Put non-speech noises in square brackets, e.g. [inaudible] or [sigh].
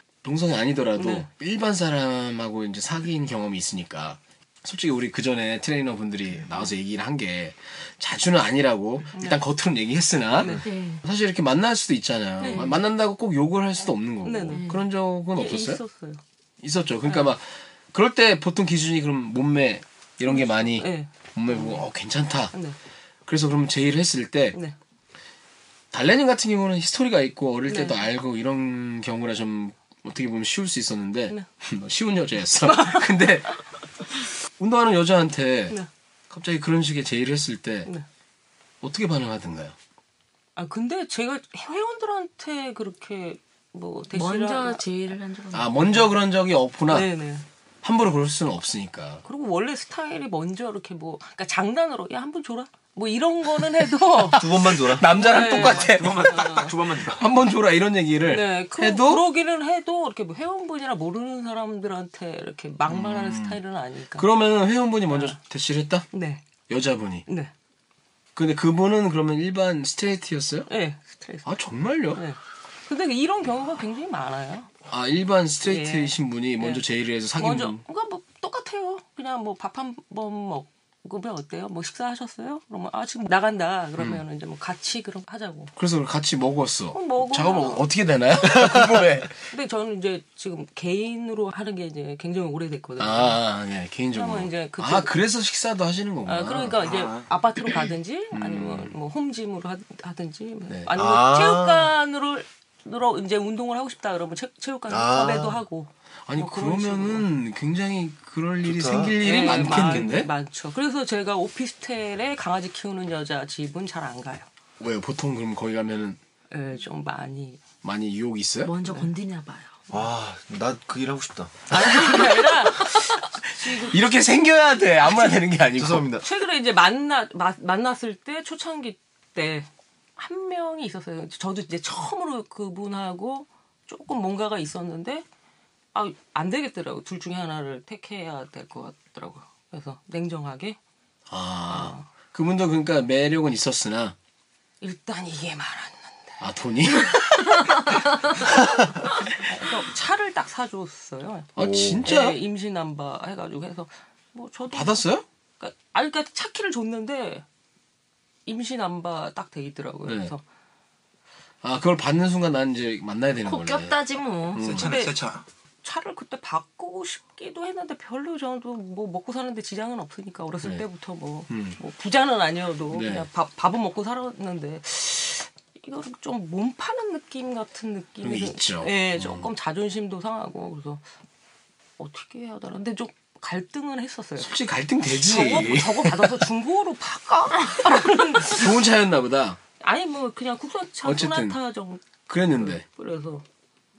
동성이 아니더라도 네. 일반 사람하고 이제 사귄 경험이 있으니까 솔직히 우리 그 전에 트레이너 분들이 나와서 얘기를 한 게 자주는 아니라고 네. 일단 겉으로는 얘기했으나 네. 사실 이렇게 만날 수도 있잖아요. 만난다고 꼭 욕을 할 수도 없는 거고 네, 네. 그런 적은 없었어요? 있었어요. 네. 있었죠. 그러니까 막 그럴 때 보통 기준이 그럼 몸매 이런 게 많이 네. 몸매 보고 어 괜찮다. 네. 그래서 그럼 제의를 했을 때 네. 달래님 같은 경우는 히스토리가 있고 어릴 때도 네. 알고 이런 경우라 좀 어떻게 보면 쉬울 수 있었는데 [laughs] 네. 너 쉬운 여자였어. [laughs] 근데 운동하는 여자한테 네. 갑자기 그런 식의 제의를 했을 때 네. 어떻게 반응하던가요? 아 근데 제가 회원들한테 그렇게 뭐 대시를 먼저 하거나- 제의를 한 적은 아 먼저 그런 적이 없구나. 네네. 함부로 그럴 수는 없으니까. 그리고 원래 스타일이 먼저 이렇게 뭐 그러니까 장난으로 야 한 번 줘라 뭐 이런 거는 해도 [laughs] 두 번만 줘라. 남자랑 네. 똑같아. 두 번만 더. 한 번 줘라 이런 얘기를 네, 그, 해도 그러기는 해도 이렇게 뭐 회원분이나 모르는 사람들한테 이렇게 막말하는 스타일은 아니니까. 그러면 회원분이 먼저 대시를 했다? 네, 여자분이. 네, 근데 그분은 그러면 일반 스트레이트였어요? 네, 스트레스. 아 정말요? 네. 근데 이런 경우가 굉장히 많아요. 아 일반 스트레이트이신 분이 먼저 예. 제의를 해서 사귄 먼저, 분. 그러니까 뭐 똑같아요. 그냥 뭐 밥 한 번 먹으면 어때요? 뭐 식사하셨어요? 그러면 아 지금 나간다. 그러면 이제 뭐 같이 그럼 하자고. 그래서 그걸 같이 먹었어. 그럼 먹어요. 작업은 어떻게 되나요? [laughs] 궁금해. 근데 저는 이제 지금 개인으로 하는 게 이제 굉장히 오래됐거든요. 아, 예, 개인적으로. 그러면 이제 그쪽- 아, 그래서 식사도 하시는 거구나. 아, 그러니까 이제 아파트로 가든지 아니면 뭐 홈짐으로 하- 하든지 뭐 음. 네. 아니면 아. 체육관으로 으로 이제 운동을 하고 싶다 그러면 체, 체육관 아. 섭외도 하고 아니 뭐 그런 그러면은 굉장히 그럴 일이 생길 일이 네, 많겠는데? 많, 죠 그래서 제가 오피스텔에 강아지 키우는 여자 집은 잘 안 가요. 왜 보통 그럼 거기 가면은 예, 좀 많이 많이 유혹이 있어요? 먼저 건드냐 봐요. 와, 나 그 일 하고 싶다. 이렇게 생겨야 돼. 아무나 되는 게 아니고. 죄송합니다. 최근에 이제 만나 마- 만났을 때 초창기 때 한 명이 있었어요. 저도 이제 처음으로 그분하고 조금 뭔가가 있었는데 아, 안 되겠더라고. 둘 중에 하나를 택해야 될 것 같더라고요. 그래서 냉정하게 아, 그분도 그러니까 매력은 있었으나 일단 이게 말았는데 아 [laughs] 돈이. 그래서 차를 딱 사줬어요. 아 진짜? 예, 임신 남바 해가지고 해서 뭐 저도 받았어요? 그러니까, 아니, 그러니까 차 키를 줬는데 임신 남바 딱 돼 있더라고요. 네. 그래서 아 그걸 받는 순간 난 이제 만나야 되는 코 거네. 꼈다지 음, 뭐. 음, 새 차네, 새 차. 차를 그때 바꾸고 싶기도 했는데 별로 저도 뭐 먹고 사는데 지장은 없으니까 어렸을 네. 때부터 뭐, 음. 뭐 부자는 아니어도 네. 그냥 밥, 밥은 먹고 살았는데 이거는 좀 몸 파는 느낌 같은 좀 느낌이 좀- 있죠. 음. 예, 조금 자존심도 상하고 그래서 어떻게 해야 되나 근데 좀 갈등은 했었어요. 솔직히 갈등 되지. 저거, 뭐 저거 받아서 중고로 [laughs] 바꿔 좋은 차였나 보다. 아니 뭐 그냥 국산차 어쨌든. 소나타 정도 그랬는데. 그래서